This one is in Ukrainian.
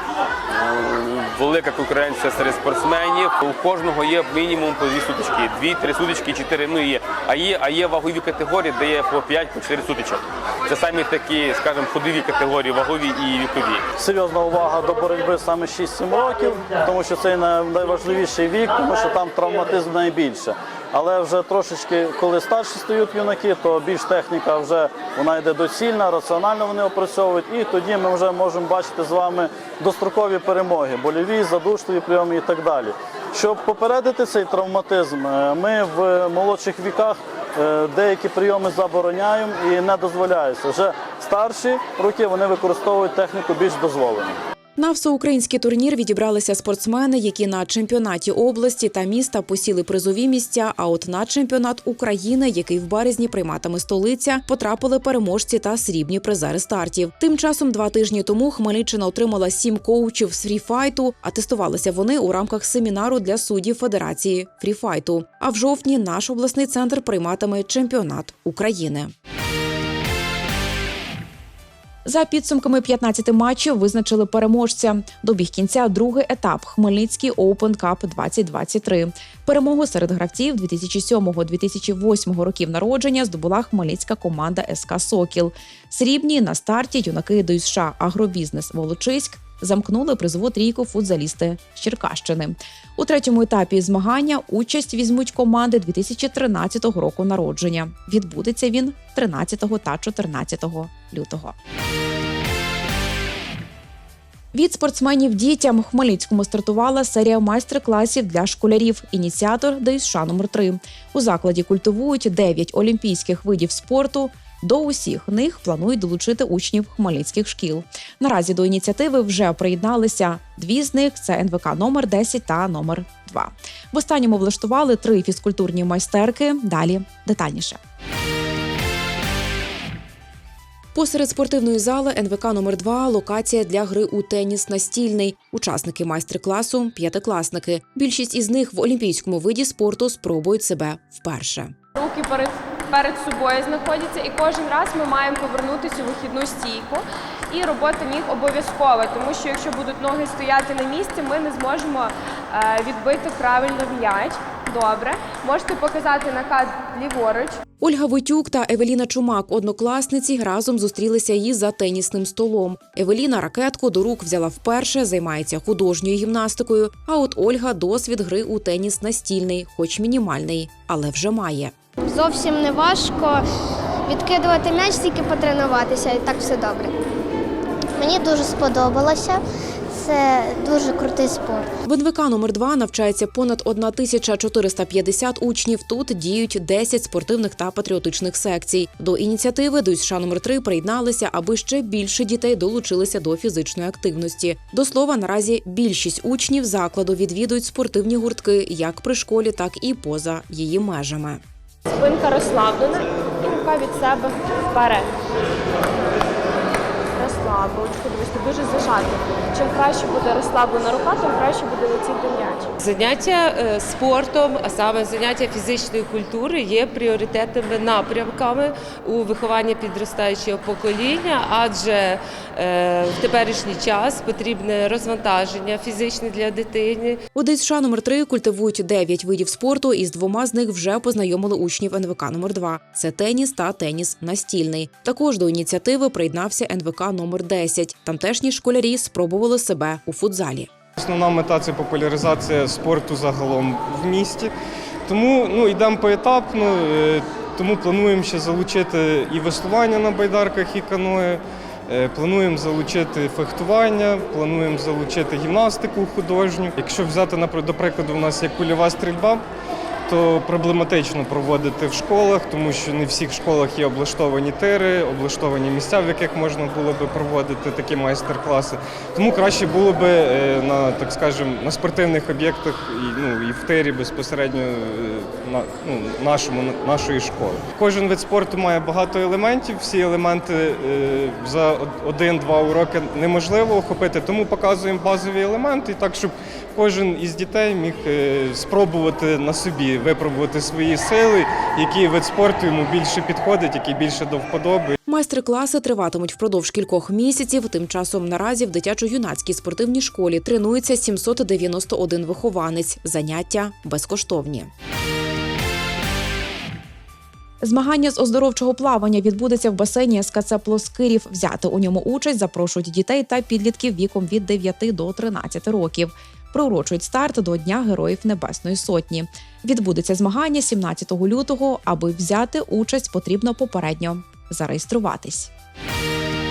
Велика конкуренція серед спортсменів. У кожного є мінімум по дві сутички, дві-три сутички, чотири. Ну є. А є, а є вагові категорії, де є по 5 по 4 сутичок. Це самі такі, скажімо, ходові категорії, вагові і вікові. серйозна увага до боротьби саме 6-7 років, тому що це найважливіший вік, тому що там травматизм найбільше. Але вже трошечки, коли старші стають юнаки, то більш техніка вже вона йде доцільна, раціонально вони опрацьовують, і тоді ми вже можемо бачити з вами дострокові перемоги, больові, задушливі прийоми і так далі. Щоб попередити цей травматизм, е, ми в молодших віках е, деякі прийоми забороняємо і не дозволяється. Вже старші роки вони використовують техніку більш дозволену. На всеукраїнський турнір відібралися спортсмени, які на чемпіонаті області та міста посіли призові місця. А от на чемпіонат України, який в березні прийматиме столиця, потрапили переможці та срібні призери стартів. Тим часом два тижні тому Хмельниччина отримала сім коучів з фріфайту, а тестувалися вони у рамках семінару для суддів Федерації фріфайту. А в жовтні наш обласний центр прийматиме чемпіонат України. За підсумками 15 матчів визначили переможця. Добіг кінця другий етап Хмельницький Open Cup 2023. Перемогу серед гравців 2007-2008 років народження здобула хмельницька команда СК Сокіл. Срібні на старті юнаки до США Агробізнес Волочиськ замкнули призову трійку футзалісти з Черкащини. У третьому етапі змагання участь візьмуть команди 2013 року народження. Відбудеться він 13 та 14 лютого. Від спортсменів дітям у Хмельницькому стартувала серія майстер-класів для школярів. Ініціатор ДЮСШ номер 3 У закладі культивують 9 олімпійських видів спорту. До усіх них планують долучити учнів хмельницьких шкіл. Наразі до ініціативи вже приєдналися дві з них це НВК номер 10 та номер 2 В останньому влаштували три фізкультурні майстерки. Далі детальніше. Посеред спортивної зали НВК номер 2 локація для гри у теніс настільний. Учасники майстер-класу п'ятикласники. Більшість із них в олімпійському виді спорту спробують себе вперше. руки перед, перед собою знаходяться, і кожен раз ми маємо повернутися у вихідну стійку. І робота ніг обов'язкова, тому що якщо будуть ноги стояти на місці, ми не зможемо е, відбити правильно м'яч. Добре, можете показати наказ ліворуч. Ольга Войтюк та Евеліна Чумак, однокласниці, разом зустрілися її за тенісним столом. Евеліна ракетку до рук взяла вперше, займається художньою гімнастикою. А от Ольга досвід гри у теніс настільний, хоч мінімальний, але вже має. Зовсім не важко відкидувати м'яч, тільки потренуватися, і так все добре. Мені дуже сподобалося. Це дуже крутий спорт. В НВК номер 2 навчається понад 1450 учнів. Тут діють 10 спортивних та патріотичних секцій. До ініціативи до США номер 3 приєдналися, аби ще більше дітей долучилися до фізичної активності. До слова, наразі більшість учнів закладу відвідують спортивні гуртки як при школі, так і поза її межами. Спинка розслаблена і рука від себе вперед. Розслабочку, дивись, ти дуже зажати. Чим краще буде розслаблена рука, тим краще буде летіти м'яч. Заняття е, спортом, а саме заняття фізичної культури, є пріоритетними напрямками у вихованні підростаючого покоління, адже е, в теперішній час потрібне розвантаження фізичне для дитини. У ДСШ номер 3 культивують 9 видів спорту, і з двома з них вже познайомили учнів НВК номер 2 Це теніс та теніс настільний. Також до ініціативи приєднався НВК номер 10 Тамтешні школярі спробували себе у футзалі. Основна мета це популяризація спорту загалом в місті. Тому ну, йдемо поетапно, е, тому плануємо ще залучити і веслування на байдарках, і каное. Е, Плануємо залучити фехтування, плануємо залучити гімнастику художню. Якщо взяти до прикладу, у нас є кульова стрільба, то проблематично проводити в школах, тому що не в всіх школах є облаштовані тири, облаштовані місця, в яких можна було би проводити такі майстер-класи. Тому краще було би е, на так скажемо на спортивних об'єктах і ну і в тирі безпосередньо е, на ну, нашому нашої школи. Кожен вид спорту має багато елементів. Всі елементи е, за од- один-два уроки неможливо охопити, тому показуємо базові елементи, так щоб кожен із дітей міг е, спробувати на собі випробувати свої сили, який вид спорту йому більше підходить, який більше до вподоби. Майстер-класи триватимуть впродовж кількох місяців. Тим часом наразі в дитячо-юнацькій спортивній школі тренується 791 вихованець. Заняття безкоштовні. Змагання з оздоровчого плавання відбудеться в басейні СКЦ Плоскирів. Взяти у ньому участь запрошують дітей та підлітків віком від 9 до 13 років. Приурочують старт до Дня Героїв Небесної Сотні. Відбудеться змагання 17 лютого. Аби взяти участь, потрібно попередньо зареєструватись.